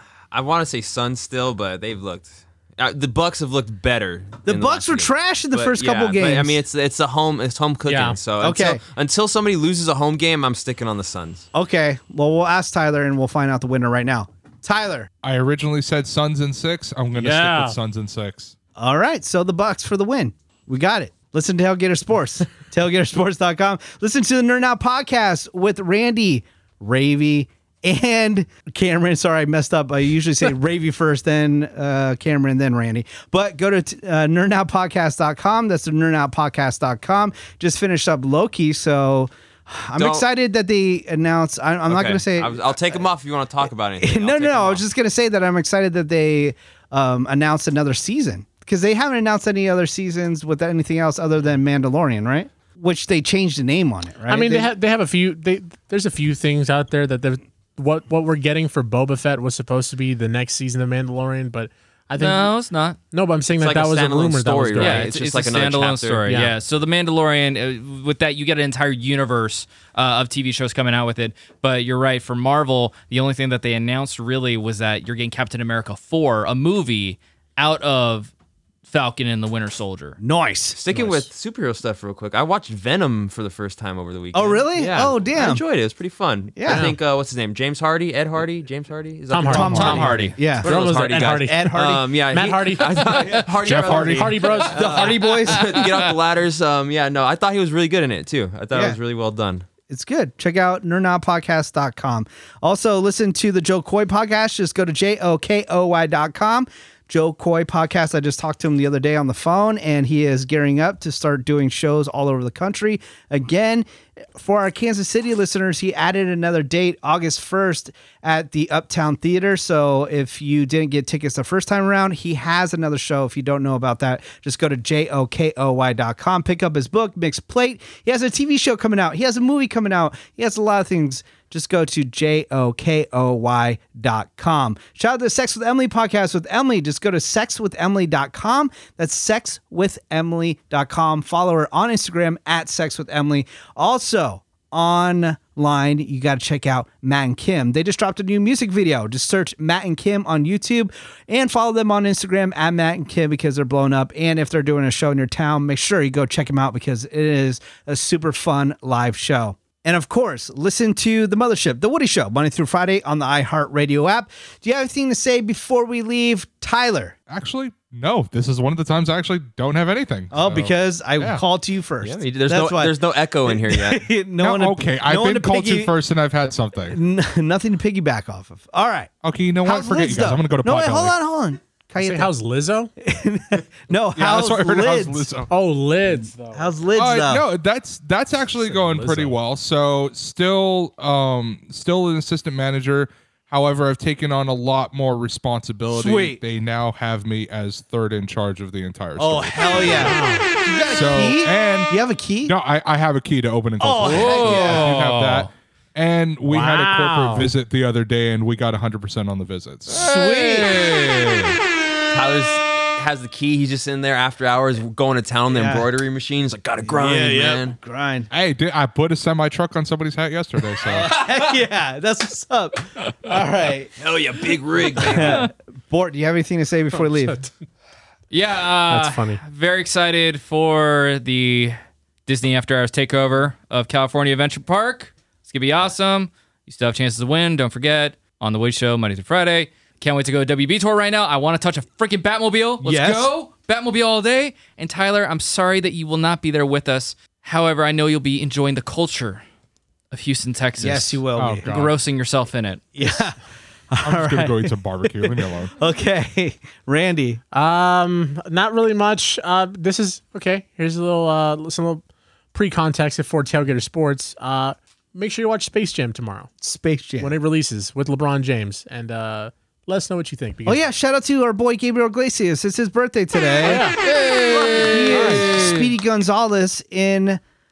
I want to say Sun still, but they've looked. Uh, the Bucks have looked better. The in Bucks last were game. trash in the But, first yeah, couple but, games. I mean, it's it's a home it's home cooking. Yeah. So Okay. until, until somebody loses a home game, I'm sticking on the Suns. Okay. Well, we'll ask Tyler and we'll find out the winner right now. Tyler. I originally said Suns and six. I'm going to Yeah. stick with Suns and six. All right. So the Bucks for the win. We got it. Listen to Tailgater Sports, tailgatersports.com. Listen to the Nerd Now podcast with Randy, Ravy, and Cameron. Sorry, I messed up. I usually say Ravy first, then uh, Cameron, then Randy. But go to t- uh, nerdnowpodcast.com. That's the nerdnowpodcast.com. Just finished up Loki. So I'm Don't- excited that they announced. I, I'm not Okay. going to say. I'll, I'll take them off if you want to talk about anything. I'll no, take no, 'em no. I off. was just gonna say that I'm excited that they um, announced another season because they haven't announced any other seasons with anything else other than Mandalorian, right? Which they changed the name on it, right? I mean, they, have they have a few. They there's a few things out there that they're what what we're getting for Boba Fett was supposed to be the next season of Mandalorian, but I think No, it's not. no, but I'm saying that like that a was a standalone rumor. that was story, going- right? Yeah, It's it's, just it's like a another standalone chapter. story. Yeah. Yeah. So the Mandalorian, uh, with that, you get an entire universe uh, of TV shows coming out with it. But you're right. For Marvel, the only thing that they announced really was that you're getting Captain America four, a movie out of Falcon and the Winter Soldier. noise. Sticking with superhero stuff real quick, I watched Venom for the first time over the weekend. Oh, really? Yeah. Oh, damn. I enjoyed it. It was pretty fun. Yeah. I think uh, what's his name? James Hardy, Ed Hardy, James Hardy. Is that Tom the- Hardy. Tom Hardy. Yeah. One of those Almost Hardy Ed guys. Hardy. Ed Hardy, Um, yeah, Matt he- Hardy. Hardy Jeff Brother. Hardy, Hardy Bros. the Hardy Boys. Get off the ladders. Um, yeah, no, I thought he was really good in it too. I thought Yeah. it was really well done. it's good. Check out nerdnowpodcast.com. Also, listen to the Joe Coy podcast. Just go to J O K O Y.com. Joe Coy podcast. I just talked to him the other day on the phone, and he is gearing up to start doing shows all over the country. Again, for our Kansas City listeners, he added another date, August 1st, at the Uptown Theater. So if you didn't get tickets the first time around, he has another show. If you don't know about that, just go to jokoy.com, pick up his book, Mixed Plate. He has a TV show coming out, he has a movie coming out, he has a lot of things. Just go to jokoy.com. Shout out to the Sex with Emily podcast with Emily. Just go to sexwithemily.com. That's sexwithemily.com. Follow her on Instagram at sexwithemily. Also, online, you got to check out Matt and Kim. They just dropped a new music video. Just search Matt and Kim on YouTube and follow them on Instagram at Matt and Kim because they're blown up. And if they're doing a show in your town, make sure you go check them out because it is a super fun live show. And of course, listen to The Mothership, The Woody Show, Monday through Friday on the iHeartRadio app. Do you have anything to say before we leave, Tyler? Actually, no. This is one of the times I actually don't have anything. Oh, so- because I yeah. called to you first. I mean, there's That's no why. there's no echo in here yet. no, No, one to- okay, no I've one been to called piggy- to first, and I've had something. nothing to piggyback off of. All right. Okay, you know what? How's Forget Liz, you guys. though? I'm gonna go to No, wait, Potbelly. hold on, hold on. Say Cayeta. how's Lizzo? no, Yeah, how's, that's what I heard. lids? How's Lizzo? Oh, lids though. How's lids Uh, though? no, that's that's actually going pretty well. So still, um, still an assistant manager. However, I've taken on a lot more responsibility. Sweet. They now have me as third in charge of the entire. store. Oh hell yeah! you got a So, key? and- you have a key? no, I, I have a key to open and close. Oh, the heck store. I do have that. And we had a Wow. corporate visit the other day, and we got 100% on the visits. Tyler's has the key. He's just in there after hours, going to town on the Yeah. embroidery machine. He's like, gotta grind, man. Grind. Hey, dude, I put a semi truck on somebody's hat yesterday. So Heck yeah, that's what's up. All right, Hell yeah, big rig. man. Bort, do you have anything to say before we leave? Yeah, uh, That's funny. Very excited for the Disney After Hours takeover of California Adventure Park. It's gonna be awesome. You still have chances to win. Don't forget on the Way Show Monday through Friday. Can't wait to go to WB tour right now. I want to touch a freaking Batmobile. Let's Yes. go Batmobile all day. And Tyler, I'm sorry that you will not be there with us. However, I know you'll be enjoying the culture of Houston, Texas. Yes, you will. Oh, be. God. Engrossing yourself in it. I'm just gonna go eat some barbecue. Leave me alone. Okay, Randy. uh, Um, not really much. Uh, this is okay. Here's a little, uh, some little pre-context for Tailgater Sports. Uh, make sure you watch Space Jam tomorrow Space Jam. when it releases with LeBron James, and uh, let us know what you think. Oh yeah! Shout out to our boy Gabriel Iglesias. It's his birthday Oh, today. He is Speedy Gonzalez in